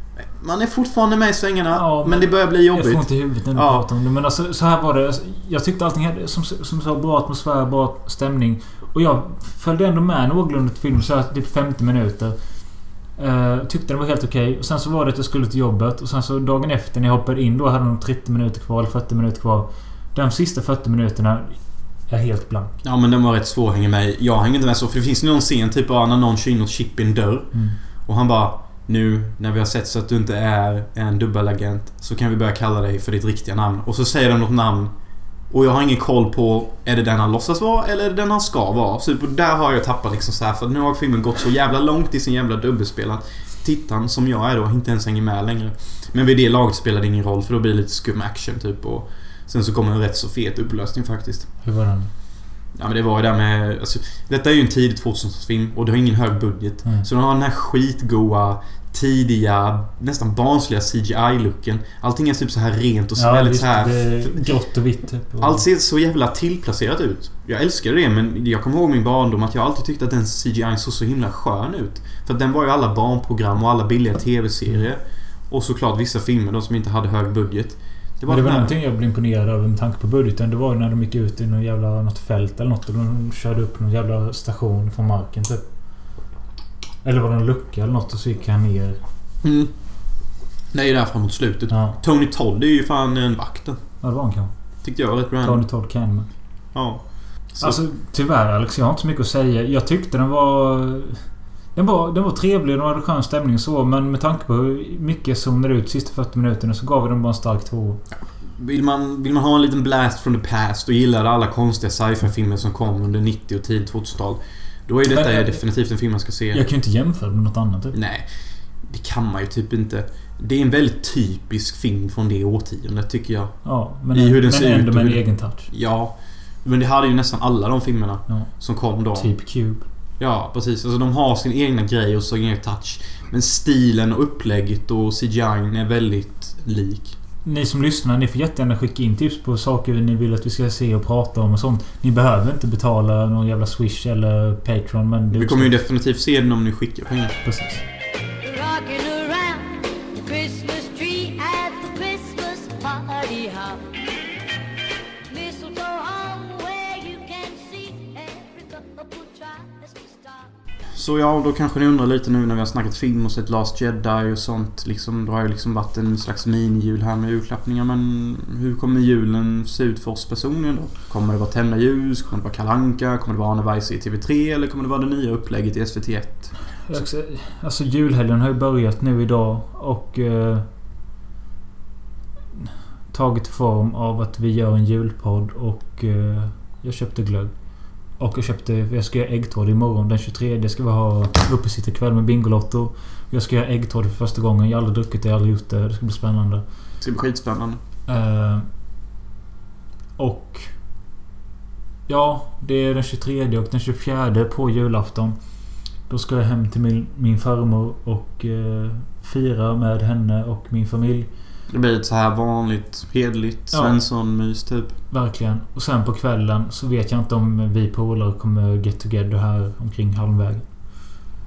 Man är fortfarande med i svängarna Ja, men, men det börjar bli Jag får jobbigt. inte i huvudet när du Ja. pratar om det. Men alltså, så här var det. Alltså, Jag tyckte allting hade, som, som sa, bra atmosfär, bra stämning. Och jag följde ändå med någorlunda till filmen. Så här, typ 50 minuter. Eh, tyckte den var helt okej. Och sen så var det att jag skulle till jobbet. Och sen så dagen efter när jag hoppade in då hade de 30 minuter kvar, eller 40 minuter kvar. De sista 40 minuterna är helt blank. Ja men den var rätt svår att hänga med i. Jag hänger inte med så för det finns någon scen typ bara när någon kör in något chip i en dörr. Mm. Och han bara Nu när vi har sett så att du inte är en dubbelagent så kan vi börja kalla dig för ditt riktiga namn. Och så säger de något namn. Och jag har ingen koll på Är det den han låtsas vara eller är det den han ska vara? Så typ, där har jag tappat liksom så här för nu har filmen gått så jävla långt i sin jävla dubbelspel att tittaren som jag är då inte ens hänger med längre. Men vid det laget spelar det ingen roll för då blir det lite skum action typ och Sen så kommer en rätt så fet upplösning faktiskt. Hur var den? Ja men det var ju där med... Alltså, detta är ju en tidigt 2000-film och det har ingen hög budget. Mm. Så de har den här skitgoa, tidiga, nästan barnsliga CGI-looken. Allting är typ så här rent och så väldigt visst, så här... det är grått och vitt. Typ. Och- Allt ser så jävla tillplacerat ut. Jag älskade det men jag kommer ihåg min barndom att jag alltid tyckte att den CGI såg så himla skön ut. För att den var ju alla barnprogram och alla billiga TV-serier. Och såklart vissa filmer då som inte hade hög budget. Det var, det den var här- någonting jag blev imponerad över med tanke på budgeten. Det var ju när de gick ut i någon jävla, något fält eller något och de körde upp någon jävla station från marken typ. Eller var det en lucka eller något och så gick han ner. Mm. Det är ju där framåt slutet. Ja, Tony Todd är ju fan en vakten. ja det var han kanske. Tyckte jag var rätt random. Tony Todd Canman. Ja. Mm. Så, Alltså tyvärr Alex, jag har inte så mycket att säga. Jag tyckte den var... Den var, den var trevlig, den hade skön stämning och så men med tanke på hur mycket jag zonade ut sista 40 minuterna så gav vi den bara en stark två. Vill man, vill man ha en liten blast from the past och gillar alla konstiga sci-fi-filmer som kom under 90 och tidigt 2000-tal. Då är detta Men, eh, definitivt en film man ska se. Jag kan ju inte jämföra med något annat. Typ. Nej, det kan man ju typ inte. Det är en väldigt typisk film från det årtiondet tycker jag. Ja, men I hur den men ser ut ändå och med en hur den- egen touch. Ja, men det hade ju nästan alla de filmerna Ja. som kom då. Typ Cube. Ja, precis. Alltså de har sin egna grej och sin egen touch. Men stilen och upplägget och CGI är väldigt lik. Ni som lyssnar, ni får jättegärna skicka in tips på saker ni vill att vi ska se och prata om och sånt. Ni behöver inte betala någon jävla Swish eller Patreon, men... det- Vi kommer ju definitivt se den om ni skickar pengar. Precis. Rocking around the Christmas tree at the Christmas party hop. Mistletoe hung where you can see every couple tries to stop. Så ja, då kanske ni undrar lite nu när vi har snackat film och sett Last Jedi och sånt. Liksom, då har ju liksom varit en slags minijul här med julklappningar. Men hur kommer julen se ut för oss personligen då? Kommer det vara tända ljus? Kommer det vara kalanka? Kommer det vara Arne Weise i TV3? Eller kommer det vara det nya upplägget i SVT1? Jag ska- Alltså julhelgen har ju börjat nu idag och... Eh, tagit form av att vi gör en julpodd och... Eh, jag köpte glögg. Och jag köpte... Jag ska göra äggtård imorgon den 23. ska vi ha uppesittarkväll med Bingolotto. Jag ska göra äggtård för första gången. Jag har aldrig druckit det, jag har aldrig gjort det. Det ska bli spännande. Det ska bli skitspännande. Eh, och... Ja, det är den 23 och den 24 på julafton. Då ska jag hem till min, min farmor och eh, fira med henne och min familj. Det blir ett så här vanligt, hederligt Ja. Svensson-mys typ. Verkligen. Och sen på kvällen så vet jag inte om vi polare kommer get together här omkring halvvägen.